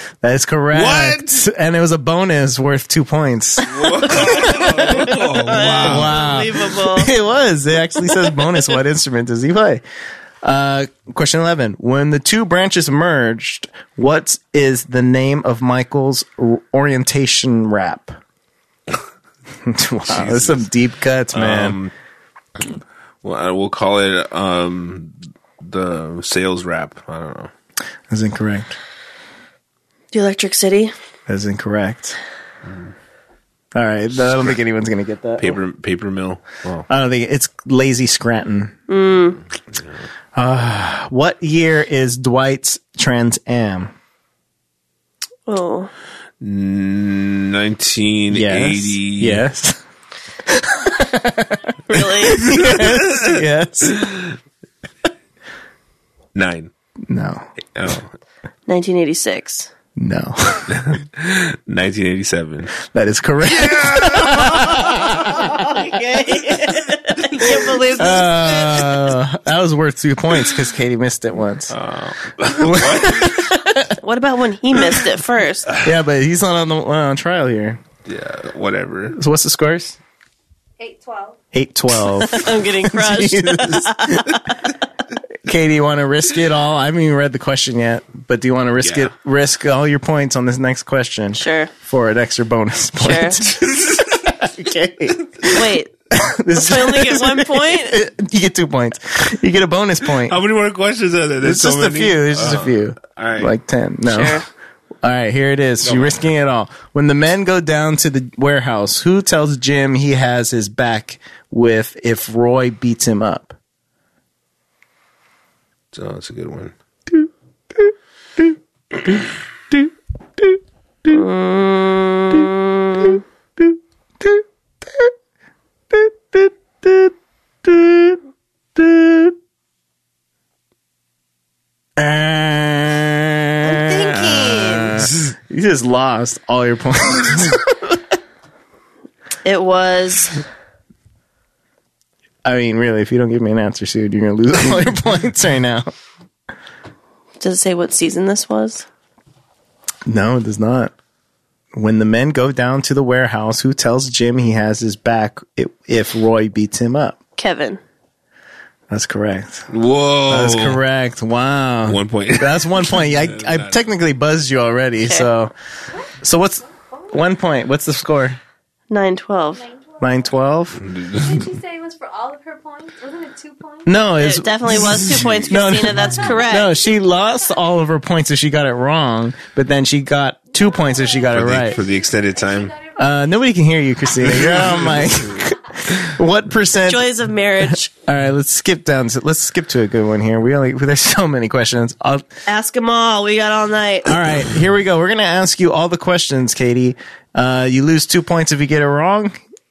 That is correct. What? And it was a bonus worth two points. wow. Unbelievable. It was. It actually says bonus. What instrument does he play? Uh, question 11. When the two branches merged, what is the name of Michael's r- orientation rap? wow, there's some deep cuts, man. Um, well, I will call it um the sales rap. I don't know. That's incorrect. the Electric City. That's incorrect. mm. All right. I don't think anyone's going to get that. Paper paper mill. Well, I don't think it's Lazy Scranton. Uh, what year is Dwight's Trans Am? Oh, nineteen Yes. eighty. Yes. really? yes. Nine. No. Oh, 1986. No. 1987. That is correct. Okay. I can't believe this. Uh, that was worth two points because Katie missed it once. what about when he missed it first? yeah, but he's not on the uh, on trial here. Yeah, whatever. So what's the scores? Eight twelve. Eight twelve. I'm getting crushed. Katie, you want to risk it all? I haven't even read the question yet, but do you want to risk Yeah. it? Risk all your points on this next question Sure. for an extra bonus Sure. point. okay. Wait. This I only get one point? you get two points. You get a bonus point. How many Uh, more questions are there? There's It's just a few. There's Oh, just a few. all right. Like ten. No. Sure. All right, here it is. You're risking it all. When the men go down to the warehouse, who tells Jim he has his back with if Roy beats him up? So that's a good one. Thinking. You just lost all your points. It was I mean, really, if you don't give me an answer soon, you're going to lose all your points right now. does it say what season this was? No, it does not. When the men go down to the warehouse, who tells Jim he has his back i- if Roy beats him up? Kevin. That's correct. Whoa. That's correct. Wow. One point. That's one point. Yeah, I, I technically buzzed you already. So, so what's one point? What's the score? Nine twelve. Nine twelve? Did she say it was for all of her points? Wasn't it two points? No, it's It definitely was two points, No, no. Christina. That's correct. no. She lost all of her points if she got it wrong, but then she got two points if she got it for, the, right. for the extended time. Got it right. Uh, nobody can hear you, Christina. You're on mic. what percent? Joys of marriage. All right, let's skip down. To, let's skip to a good one here. We only there's so many questions. I'll, Ask them all. We got all night. all right, here we go. We're gonna ask you all the questions, Katie. Uh, you lose two points if you get it wrong,